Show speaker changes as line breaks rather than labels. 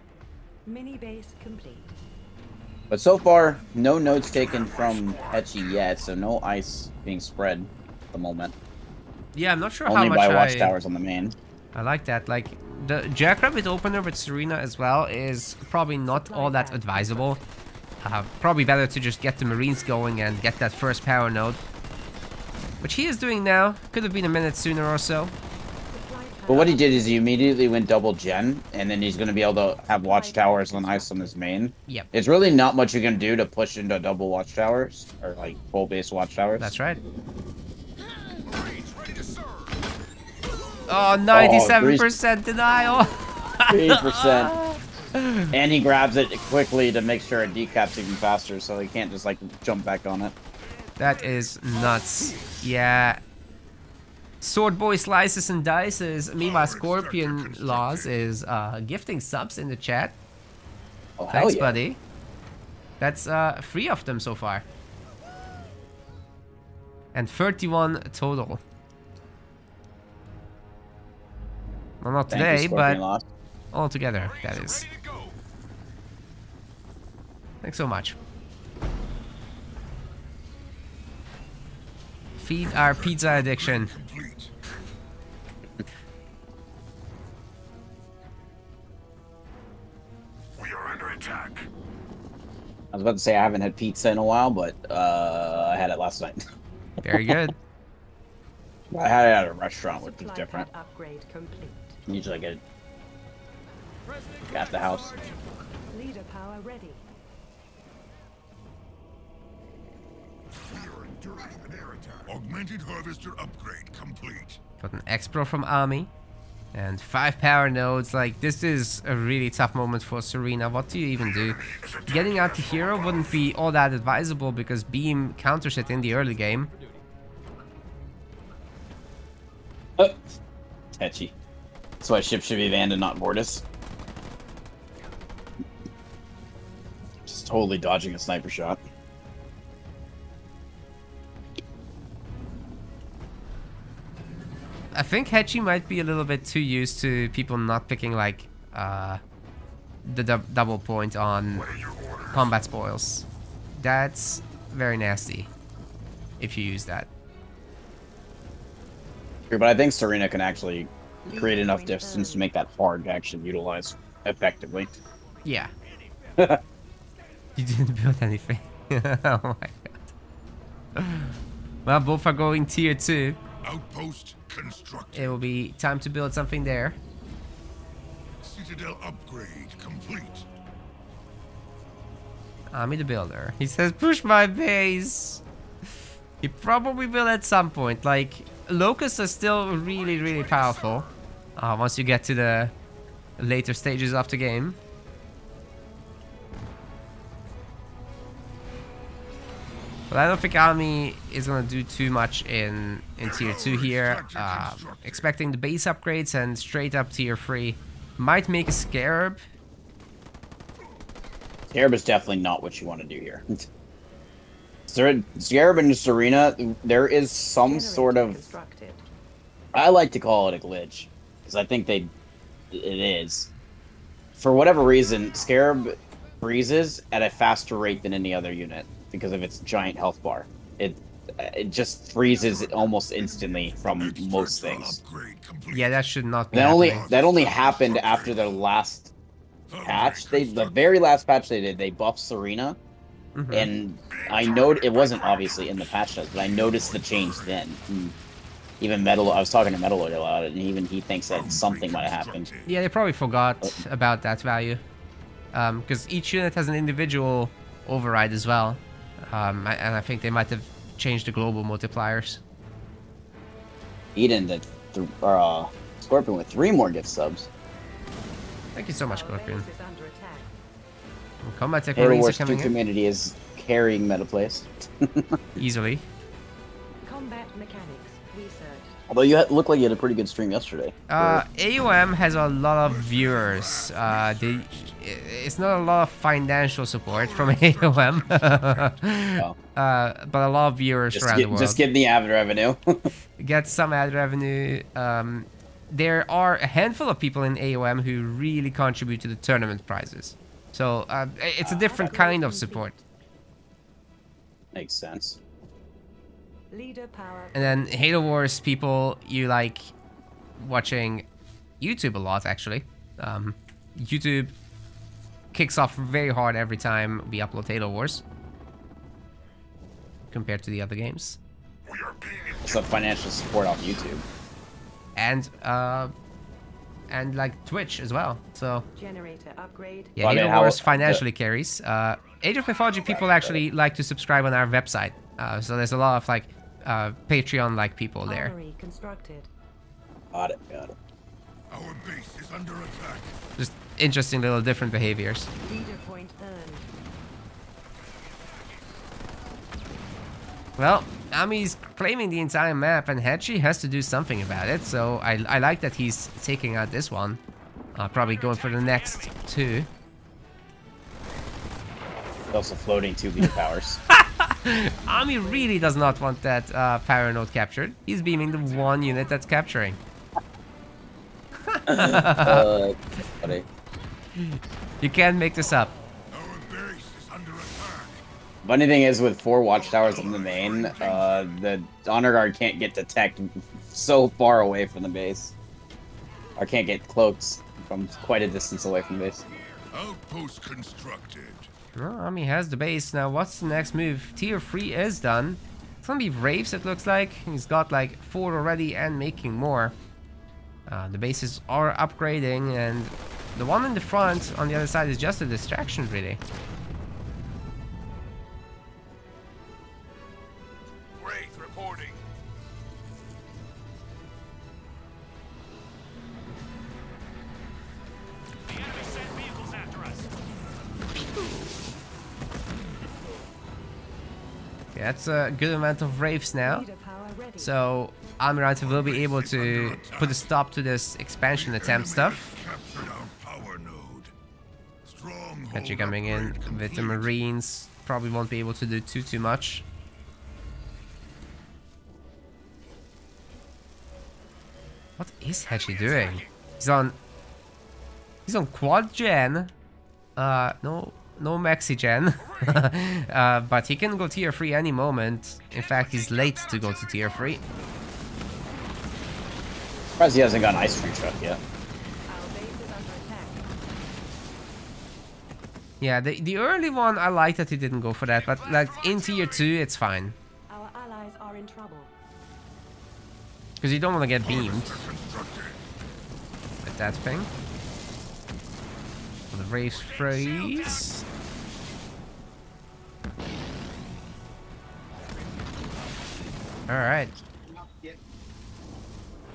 Mini base complete.
But so far, no notes taken from Hechi yet, so no ice being spread at the moment.
Yeah, I'm not sure how
Only
much
by
I,
watchtowers on the main.
I like that. Like, the Jackrabbit opener with Serena as well is probably not all that advisable. Uh, probably better to just get the Marines going and get that first power node. Which he is doing now. Could have been a minute sooner or so.
But what he did is he immediately went double gen, and then he's going to be able to have watchtowers on ice on his main.
Yep,
It's really not much you can do to push into double watchtowers, or like full base watchtowers.
that's right. Oh, 97% denial.
3%. and he grabs it quickly to make sure it decaps even faster, so he can't just like jump back on it.
That is nuts. Yeah. Sword Boy Slices and Dices. Meanwhile, Scorpion Laws is uh, gifting subs in the chat.
Oh,
Thanks,
yeah.
buddy. That's uh, three of them so far. And 31 total. Well, not
Thank you,
today, but
Lost.
all together, that is. Thanks so much. Feed our pizza addiction.
We are under attack.
I was about to say I haven't had pizza in a while, but uh, I had it last night.
Very good.
I had it at a restaurant, which is different.
upgrade complete.
Usually I get it at the house.
Leader power ready.
We are enduring an air attack. Augmented harvester upgrade complete.
Got an X-Pro from Army. And five power nodes. Like, this is a really tough moment for Serena. What do you even do? Getting out the hero wouldn't be all that advisable because Beam counters it in the early game.
Uh, Hechi. That's why ship should be and not Mortis. Just totally dodging a sniper shot.
I think Hechi might be a little bit too used to people not picking like uh, the dou- double point on
What are your orders?
combat spoils. That's very nasty if you use that.
But I think Serena can actually create enough distance to make that hard to actually utilize effectively.
Yeah. you didn't build anything. oh my god. Well, both are going tier 2.
Outpost constructed.
It will be time to build something there.
Citadel upgrade complete.
Ami the builder. He says, push my base. He probably will at some point. Like, locusts are still really, really powerful. Uh, once you get to the later stages of the game. But I don't think Ami is gonna do too much in in tier two here. Uh, expecting the base upgrades and straight up tier three. Might make a scarab.
Scarab is definitely not what you want to do here. Ser- Scarab and Serena, there is some sort of. I like to call it a glitch because I think they it is. For whatever reason, Scarab freezes at a faster rate than any other unit because of its giant health bar. It it just freezes almost instantly from most things.
Upgrade complete.
Yeah, that should not be
That only that only happened after their last patch. They the very last patch they did, they buffed Serena,
Mhm.
and I know it wasn't obviously in the patch notes, but I noticed the change then. Mm. Even Metal, I was talking to Metaloid about it, and even he thinks that something might have happened.
Yeah, they probably forgot about that value. Because each unit has an individual override as well. Um, and I think they might have changed the global multipliers.
Eden, the th- or, uh, Scorpion with three more gift subs.
Thank you so much,
Our
Scorpion.
is under attack.
Combat Tech
Halo
Marines are
Wars 2
coming in
community is carrying MetaPlays.
easily.
Combat mechanics research.
Although you had, looked like you had a pretty good stream yesterday.
Uh, AOM has a lot of viewers. Uh, they, it's not a lot of financial support from AOM,
Oh.
uh, but a lot of viewers
just,
around
get,
the world.
just getting the ad revenue.
get some ad revenue. Um, there are a handful of people in AOM who really contribute to the tournament prizes. So uh, it's a different kind of support.
Makes sense.
Leader power.
And then Halo Wars people, you like watching YouTube a lot, actually. Um, YouTube kicks off very hard every time we upload Halo Wars compared to the other games.
We are being
Some financial support off YouTube.
And uh, and like Twitch as well. So
Generator upgrade.
Yeah,
Well, I mean,
Halo
how-
Wars financially carries. Uh, Age of Mythology people actually like to subscribe on our website. Uh, so there's a lot of like uh, Patreon-like people there.
Constructed.
Got it, got it.
Our base is under attack.
Just interesting little different behaviors.
Leader point earned.
Well, Ami's claiming the entire map and Hechi has to do something about it. So I, I like that he's taking out this one. Uh, probably going for the next two.
Also floating two leader powers.
Ami really does not want that uh, power node captured. He's beaming the one unit that's capturing.
uh, funny.
You can't make this up.
Our base is under attack.
Funny thing is, with four watchtowers in the main, uh, the honor guard can't get detect so far away from the base, or can't get cloaks from quite a distance away from the base.
Outpost constructed.
Well, Ami has the base. Now, what's the next move? Tier 3 is done. It's gonna be Wraiths, it looks like. He's got like 4 already and making more. Uh, the bases are upgrading, and the one in the front on the other side is just a distraction, really. That's a good amount of Wraiths now.
Leader power ready.
So, Almirante will be able to put a stop to this expansion attempt stuff.
Captured our power node. Stronghold
Hechi coming in with the. Marines. Probably won't be able to do too, too much. What is Hechi doing? He's on... He's on quad gen. Uh, no... No maxi gen. uh, but he can go tier 3 any moment. In fact, he's late to go to tier 3.
Surprised he hasn't got an ice cream truck yet.
Our base is under attack.
Yeah, the, the early one, I like that he didn't go for that. But like in tier 2, it's fine.
Our allies are in trouble.
Because you don't want to get beamed
Constructed.
with that thing. The Wraith freeze. Alright.